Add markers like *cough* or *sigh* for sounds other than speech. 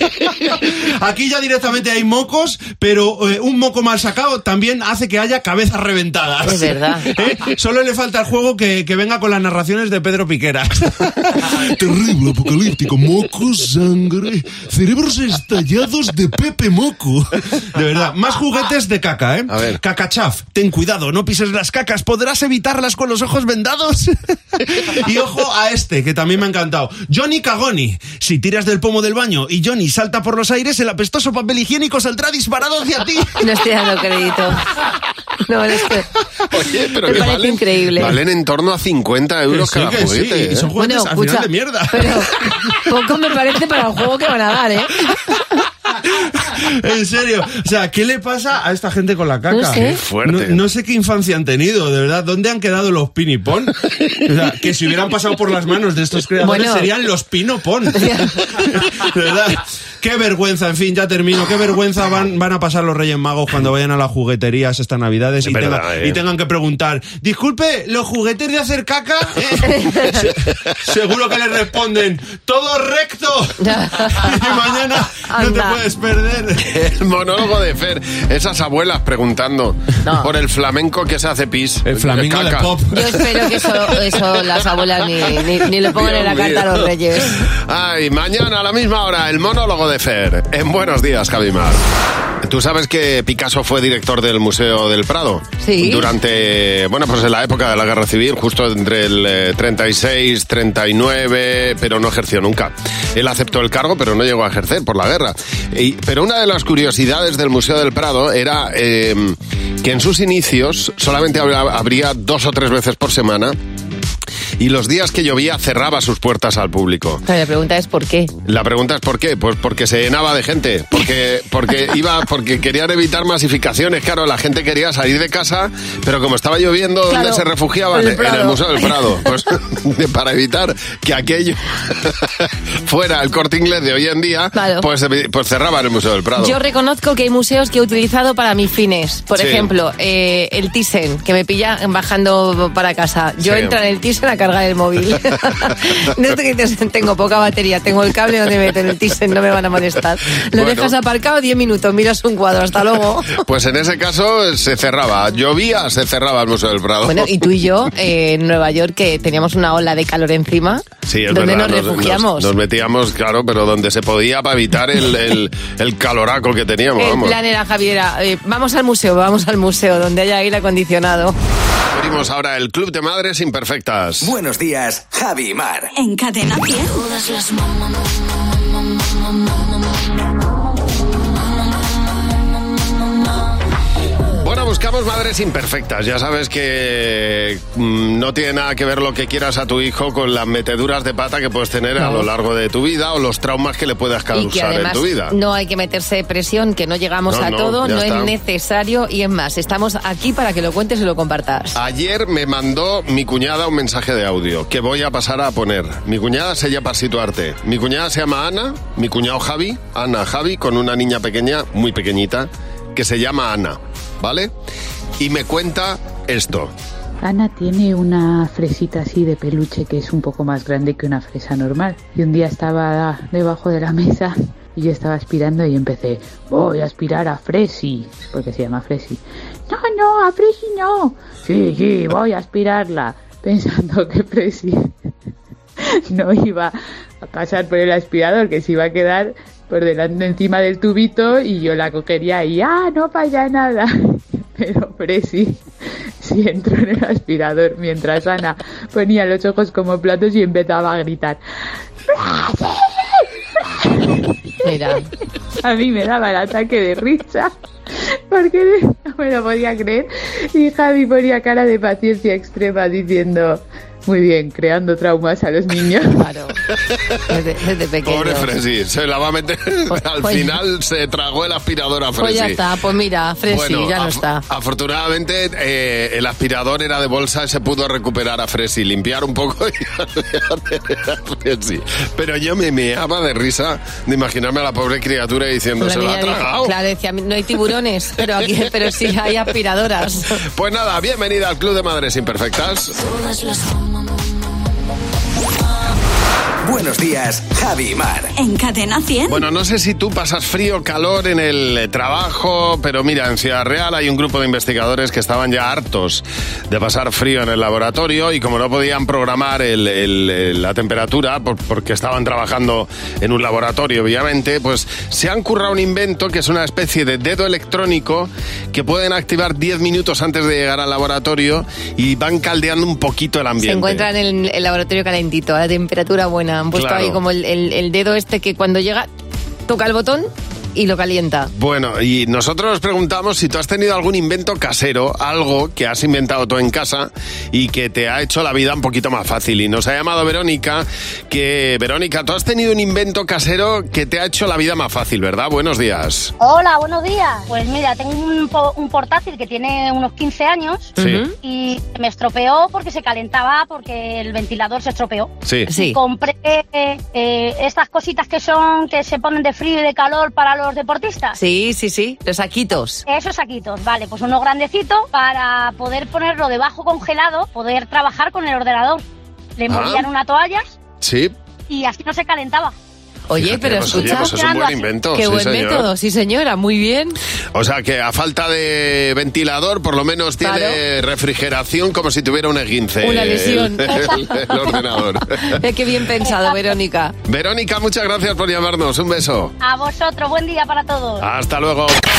Aquí ya directamente hay mocos, pero eh, un moco mal sacado también hace que haya cabezas reventadas. Es verdad. *laughs* ¿Eh? Solo le falta al juego que, que venga con las narraciones de Pedro Piqueras. Terrible apocalíptico: mocos, sangre, cerebros estallados de Pepe Moco. De verdad, más juguetes de caca, ¿eh? A ver. Cacachaf, ten cuidado, no pises las cacas, podrás evitarlas con los ojos vendados. *laughs* y ojo a este, que también me ha encantado. Johnny Cagoni, si tiras del pomo del baño y Johnny salta por los aires, el apestoso papel higiénico saldrá disparado hacia ti. No estoy dando crédito. No, es que... Oye, pero Me que parece valen, increíble. Valen en torno a 50 euros Que sí, cada que sí, juguete. y son juguetes ¿eh? Bueno, al final escucha, de mierda. Pero poco me parece para el juego que van a dar, ¿eh? *laughs* en serio. O sea, ¿qué le pasa a esta gente con la caca? No sé. Qué fuerte. No, no sé qué infancia han tenido, de verdad. ¿Dónde han quedado los pinipón? O sea, que si hubieran pasado por las manos de estos creadores Bueno. serían los *laughs* pinopón. De verdad. Qué vergüenza, en fin, ya termino. Qué vergüenza van, van a pasar los Reyes Magos cuando vayan a las jugueterías estas Navidades y, verdad, tengan- eh. y tengan que preguntar: Disculpe, ¿los juguetes de hacer caca? *laughs* Eh, se- seguro que le responden: ¡Todo recto! y mañana no te puedes perder. *laughs* El monólogo de Fer. Esas abuelas preguntando por el flamenco que se hace pis. El flamenco de pop. Yo espero que eso, eso las abuelas ni, ni, ni lo pongan en la Dios carta a los mío. reyes. Ay, mañana a la misma hora, el monólogo de Fer. En Buenos Días, Javi Mar. Tú sabes que Picasso fue director del Museo del Prado. Sí. Durante, bueno, pues en la época de la Guerra Civil, justo entre el eh, 36, 39, pero no ejerció nunca. Él aceptó el cargo, pero no llegó a ejercer por la guerra. Y- pero una de las curiosidades del Museo del Prado era eh, que en sus inicios solamente habría habría dos o tres veces por semana y los días que llovía cerraba sus puertas al público. Pero la pregunta es por qué. La pregunta es por qué, pues porque se llenaba de gente, porque *laughs* porque iba porque querían evitar masificaciones, claro, la gente quería salir de casa, pero como estaba lloviendo, ¿dónde Claro, se refugiaban? en el En el Prado. Museo del Prado, *laughs* pues para evitar que aquello *laughs* fuera el corte inglés de hoy en día, pues pues cerraban el Museo del Prado. Yo reconozco que hay museos que he utilizado para mis fines. Por Sí. ejemplo, eh, el Thyssen, que me pilla bajando para casa. Yo Sí. entro en el Thyssen a cargar el *laughs* móvil. no es que dices, tengo poca batería, tengo el cable donde meto en el Thyssen, no me van a molestar. Lo Bueno. dejas aparcado 10 minutos, miras un cuadro, hasta *laughs* luego. Pues en ese caso se cerraba, llovía, se cerraba el Museo del Prado. Bueno, y tú y yo eh, en Nueva York que teníamos una ola de calor encima, Sí, es donde verdad, nos refugiamos. Nos, nos metíamos, claro, pero donde se podía para evitar el, el- el caloraco que teníamos. el vamos. plan era, Javier, era, eh, vamos al museo, vamos al museo, donde haya aire acondicionado. Abrimos ahora el Club de Madres Imperfectas. Buenos días, Javi y Mar. En cadena 100. Bueno, buscamos madres imperfectas. Ya sabes que mm, no tiene nada que ver lo que quieras a tu hijo con las meteduras de pata que puedes tener a lo largo de tu vida o los traumas que le puedas y que causar en además tu vida. no hay que meterse presión, que no llegamos No, a no, todo, ya no está. es necesario y es más, estamos aquí para que lo cuentes y lo Ah, compartas. Ayer me mandó mi cuñada un mensaje de audio que voy a pasar a poner. Mi cuñada se llama, para situarte, mi cuñada se llama Ana, mi cuñado Javi, Ana Javi, con una niña pequeña, muy pequeñita, que se llama Ana, ¿vale? Y me cuenta esto. Ana tiene una fresita así de peluche que es un poco más grande que una fresa normal. Y un día estaba debajo de la mesa y yo estaba aspirando y empecé, voy a aspirar a Fresi, porque se llama Fresi. No, no, a Fresi no. Sí, sí, voy a aspirarla. *laughs* Pensando que Fresi *laughs* no iba a pasar por el aspirador, que se iba a quedar por delante encima del tubito y yo la cogería y, ah, no pasa nada. *laughs* Pero *laughs* Fresi si entró en el aspirador mientras Ana ponía los ojos como platos y empezaba a gritar. A mí me daba el ataque de risa porque no me lo podía creer y Javi ponía cara de paciencia extrema diciendo muy bien, creando traumas a los niños. Desde, desde pequeño. Pobre Fresi, se la va a meter. *laughs* Al pues- final se tragó el aspirador a Fresi. Pues ya está, pues mira, Fresi, Bueno, ah, ya no af- está. Afortunadamente eh, el aspirador era de bolsa y se pudo recuperar a Fresi, limpiar un poco *laughs* y a Fresi. Pero yo me meaba de risa de imaginarme a la pobre criatura diciendo, La pues se lo niña ha de- tragado. claro, decía, no hay tiburones, pero, *laughs* aquí, pero sí hay aspiradoras. Pues nada, bienvenida al Club de Madres Imperfectas. Buenos días, Javi y Mar. En cadena 100. Bueno, no sé si tú pasas frío, calor en el eh, trabajo, pero mira, en Ciudad Real hay un grupo de investigadores que estaban ya hartos de pasar frío en el laboratorio y como no podían programar el- el- el- la temperatura por- porque estaban trabajando en un laboratorio, obviamente, pues se han currado un invento que es una especie de dedo electrónico que pueden activar 10 minutos antes de llegar al laboratorio y van caldeando un poquito el Se ambiente. encuentran en el, el laboratorio calentito, a la temperatura buena. Han puesto Claro. ahí como el, el- el dedo este que cuando llega toca el botón y lo calienta. Bueno, y nosotros os preguntamos si tú has tenido algún invento casero, algo que has inventado tú en casa y que te ha hecho la vida un poquito más fácil. Y nos ha llamado Verónica, que Verónica, tú has tenido un invento casero que te ha hecho la vida más fácil, ¿verdad? Buenos días. Hola, buenos días. Pues mira, tengo un, po- un portátil que tiene unos 15 años Sí. y me estropeó porque se calentaba, porque el ventilador se estropeó. Sí. Sí. Y compré eh, eh, estas cositas que son, que se ponen de frío y de calor para los deportistas. Sí, sí, sí, los saquitos. Esos saquitos, vale, pues uno grandecito para poder ponerlo debajo congelado, poder trabajar con el ordenador. Le Ah. movían una toalla Sí. y así no se calentaba. Oye, Fíjate, pero pues, oye, escucha, pues es un buen invento, Qué sí, buen señor. método, sí señora, muy *laughs* bien. O sea que a falta de ventilador, por lo menos tiene refrigeración como si tuviera un esguince. Una lesión. El, *laughs* el- *laughs* el ordenador. Eh, Qué bien pensado, Verónica. Verónica, muchas gracias por llamarnos. Un beso. A vosotros, buen día para todos. Hasta luego.